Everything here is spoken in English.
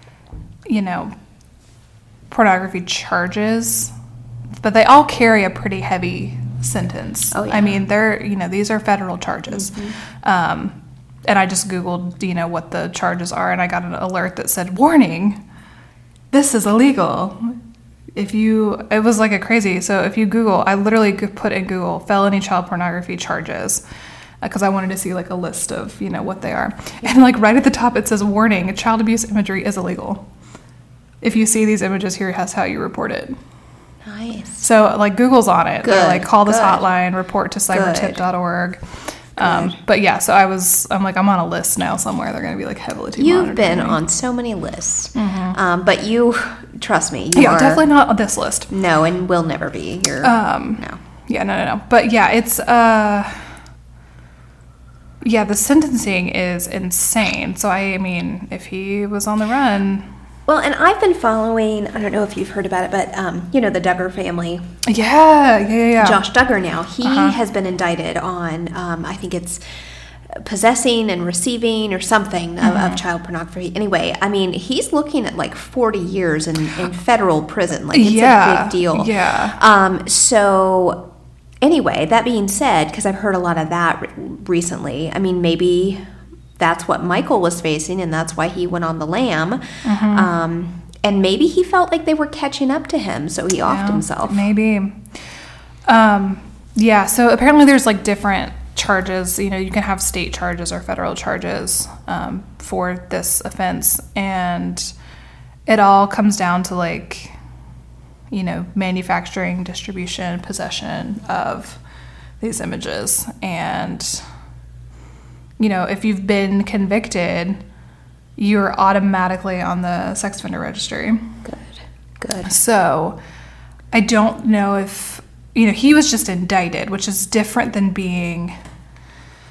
you know pornography charges, but they all carry a pretty heavy sentence. Oh, yeah. Mm-hmm. I mean, they're you know these are federal charges. Um, and I just googled you know what the charges are, and I got an alert that said warning. This is illegal. If you, it was like a crazy. So if you Google, I literally g- put in Google felony child pornography charges because I wanted to see like a list of you know what they are, and like right at the top it says warning: child abuse imagery is illegal. If you see these images here, has how you report it. Nice. So like Google's on it. They're Good, like call this good. hotline, report to cybertip.org. Um, but yeah, so I was, I'm like, I'm on a list now somewhere. They're going to be like heavily You've monitoring been me. on so many lists, um, but you trust me. You yeah, are, definitely not on this list. No, and will never be. You're um, no. Yeah, no, no, no. But yeah, it's uh, yeah, the sentencing is insane. So I mean, if he was on the run, Well, and I've been following. I don't know if you've heard about it, but um, you know the Duggar family. yeah, yeah, yeah, Uh-huh. yeah. Josh Duggar now. He has been indicted on, um, I think it's possessing and receiving or something of, Mm-hmm. of child pornography. Anyway, I mean, he's looking at like 40 years in, in federal prison. Like, it's a Yeah, big deal. yeah. Um, so, anyway, that being said, because I've heard a lot of that re- recently, I mean, maybe that's what Michael was facing and that's why he went on the lam. Mm-hmm. Um, and maybe he felt like they were catching up to him, so he offed Yeah, himself. Maybe. Um, yeah, so apparently there's like different charges. You know, you can have state charges or federal charges um, for this offense. And it all comes down to like, you know, manufacturing, distribution, possession of these images. And you know, if you've been convicted, you're automatically on the sex offender registry. Good. Good. So I don't know if, you know, he was just indicted, which is different than being